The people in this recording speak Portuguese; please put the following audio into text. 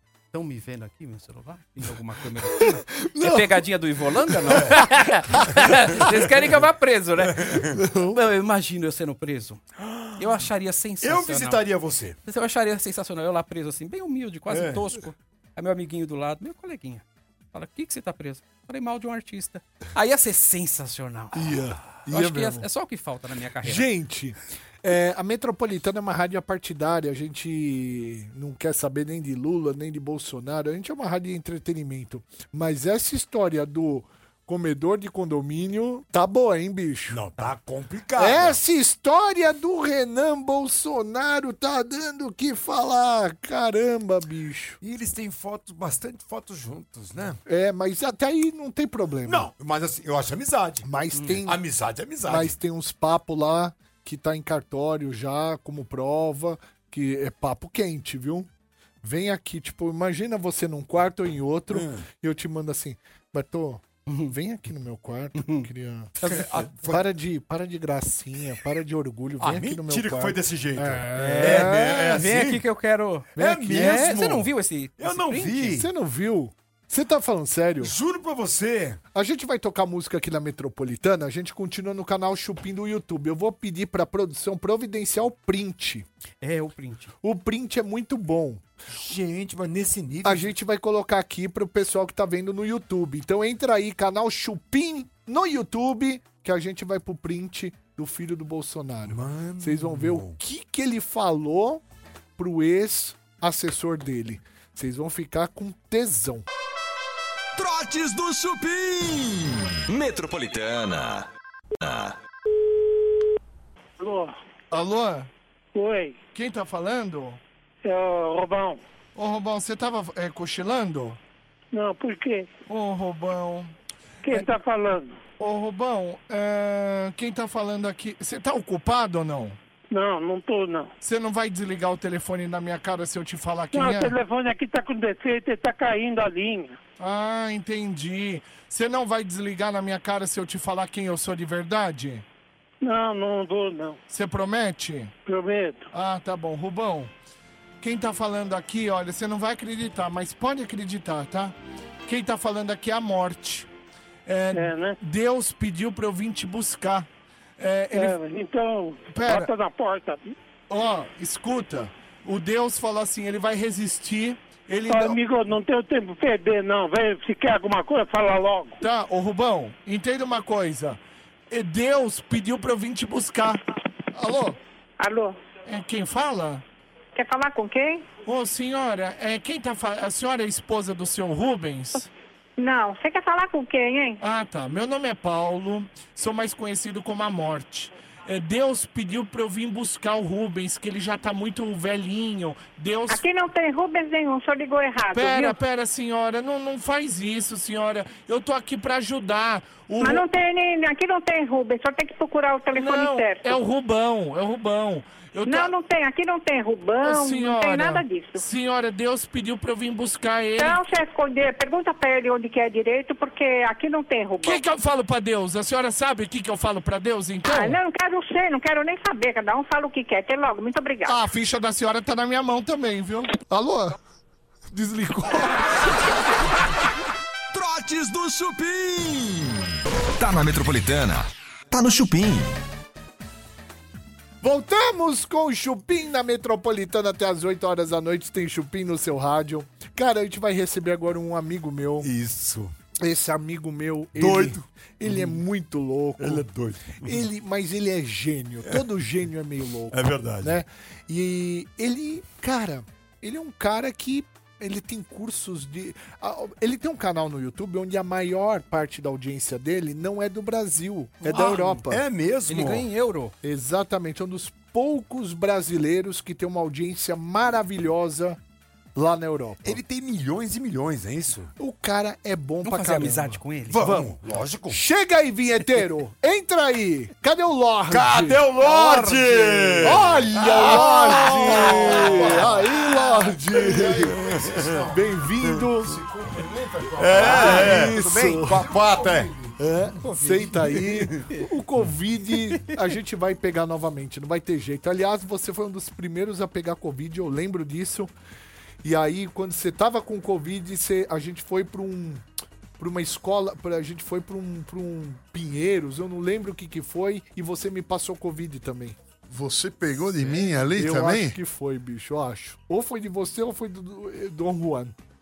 Estão me vendo aqui, meu celular? Tem alguma câmera aqui? É pegadinha do Ivolanda, não? Vocês querem que eu vá preso, né? Não, eu imagino eu sendo preso. Eu acharia sensacional. Eu visitaria você. Você acharia sensacional eu lá preso assim, bem humilde, quase É. tosco. Aí meu amiguinho do lado, meu coleguinha. Fala, o que, que você tá preso? Falei mal de um artista. Aí ia ser sensacional. Ia, Eu ia acho que mesmo. é, é só o que falta na minha carreira. Gente, é, a Metropolitana é uma rádio partidária. A gente não quer saber nem de Lula, nem de Bolsonaro. A gente é uma rádio de entretenimento. Mas essa história do comedor de condomínio tá boa, hein, bicho? Não, Ah. tá complicado. É? Essa história do Renan Bolsonaro tá dando o que falar. Caramba, bicho. E eles têm fotos, bastante fotos juntos, né? É, mas até aí não tem problema. Não, mas assim, eu acho amizade. Mas Hum. tem, Amizade é amizade. mas tem uns papos lá que tá em cartório já, como prova, que é papo quente, viu? Vem aqui, tipo, imagina você num quarto ou em outro, Hum. e eu te mando assim, Bartô, vem aqui no meu quarto, Hum. eu queria... Para, de, para de gracinha, para de orgulho, vem Ah, aqui no meu mentira quarto. que foi desse jeito. É. né? É Vem assim? aqui que eu quero. É mesmo? Você não viu esse? Eu esse não print? vi. Você não viu? Você tá falando sério? Juro pra você. A gente vai tocar música aqui na Metropolitana, a gente continua no canal Chupim do YouTube. Eu vou pedir pra produção providenciar o print. É, o print. O print é muito bom. Gente, mas nesse nível. A gente vai colocar aqui pro pessoal que tá vendo no YouTube. Então entra aí, canal Chupim no YouTube, que a gente vai pro print do filho do Bolsonaro. Mano. Vocês vão ver o que que ele falou pro ex-assessor dele. Vocês vão ficar com tesão. Trotes do Chupim. Metropolitana. Ah. Alô? Alô? Oi, Quem tá falando? é o Robão. Ô, Robão, você tava é, cochilando? Não, por quê? Ô, Robão. Quem tá falando? Ô, Robão, é, quem tá falando aqui... Você tá ocupado ou não? Não, não tô, não. Você não vai desligar o telefone na minha cara se eu te falar quem Não, é? o telefone aqui tá com defeito, ele tá caindo a linha. Ah, entendi. Você não vai desligar na minha cara se eu te falar quem eu sou de verdade? Não, não vou, não. Você promete? Prometo. Ah, tá bom. Rubão, quem tá falando aqui, olha, você não vai acreditar, mas pode acreditar, tá? Quem tá falando aqui é a morte. É, É, né? Deus pediu pra eu vir te buscar. É, ele, É, então, Pera. bota na porta. Ó, escuta. O Deus falou assim, ele vai resistir. Ele Ó, não... amigo, não tenho tempo pra perder, não. Vem, se quer alguma coisa, fala logo. Tá, ô Rubão, entenda uma coisa. E Deus pediu pra eu vir te buscar. Alô? Alô, É quem fala? quer falar com quem? Ô senhora, é quem tá fa... A senhora é esposa do senhor Rubens? Não, você quer falar com quem, hein? Ah, tá. Meu nome é Paulo, sou mais conhecido como a Morte. É, Deus pediu pra eu vir buscar o Rubens, que ele já tá muito velhinho. Deus. Ah, Aqui não tem Rubens nenhum, o senhor ligou errado, Pera, viu? pera, senhora, não, não faz isso, senhora. Eu tô aqui pra ajudar. O Mas Ru- não tem nem, aqui não tem Rubens, o senhor tem que procurar o telefone Não, certo. é o Rubão, é o Rubão. Eu tô- Não, não tem, aqui não tem Ô, Rubão, não tem nada disso. Senhora, Deus pediu pra eu vir buscar ele. Então, você esconder, pergunta pra ele onde que é direito, porque aqui não tem O Rubão. que, que eu falo pra Deus? A senhora sabe o que, que eu falo pra Deus, então? Ah, não, não quero ser, não quero nem saber, cada um fala o que quer. Até logo, muito obrigada. Ah, a ficha da senhora tá na minha mão também, viu? Alô? Desligou. Trotes do Chupim. Tá na Metropolitana. Tá no Chupim. Voltamos com o Chupim na Metropolitana até as 8 horas da noite. Tem Chupim no seu rádio. Cara, a gente vai receber agora um amigo meu. Isso. Esse amigo meu. ele- Doido. Ele, é muito louco. Ele é doido. Ele- mas ele é gênio. Todo gênio é meio louco. É verdade. Né? E ele, cara, ele é um cara que. Ele tem cursos de. ah, Ele tem um canal no YouTube onde a maior parte da audiência dele não é do Brasil, é da Ah, Europa. É mesmo? Ele ganha em euro. Exatamente, é um dos poucos brasileiros que tem uma audiência maravilhosa lá na Europa. Ele tem milhões e milhões, é isso? O cara é bom pra Vamos fazer caramba. amizade com ele? Vamos. Lógico. Chega aí, vinheteiro! Entra aí! Cadê o Lorde? Cadê o Lorde? Olha o Lorde! Aí, Ah, Lorde! Bem-vindo! É, é. Isso. Tudo bem? Papata, é. É, senta aí. O Covid a gente vai pegar novamente, não vai ter jeito. Aliás, você foi um dos primeiros a pegar Covid, eu lembro disso. E aí, quando você tava com Covid, você- a gente foi pra um. Pra uma escola, pra, a gente foi pra um, pra um Pinheiros, eu não lembro o que que foi, e você me passou Covid também. Você pegou de mim ali eu também? acho que foi, bicho, eu acho. Ou foi de você ou foi do, do Dom Juan.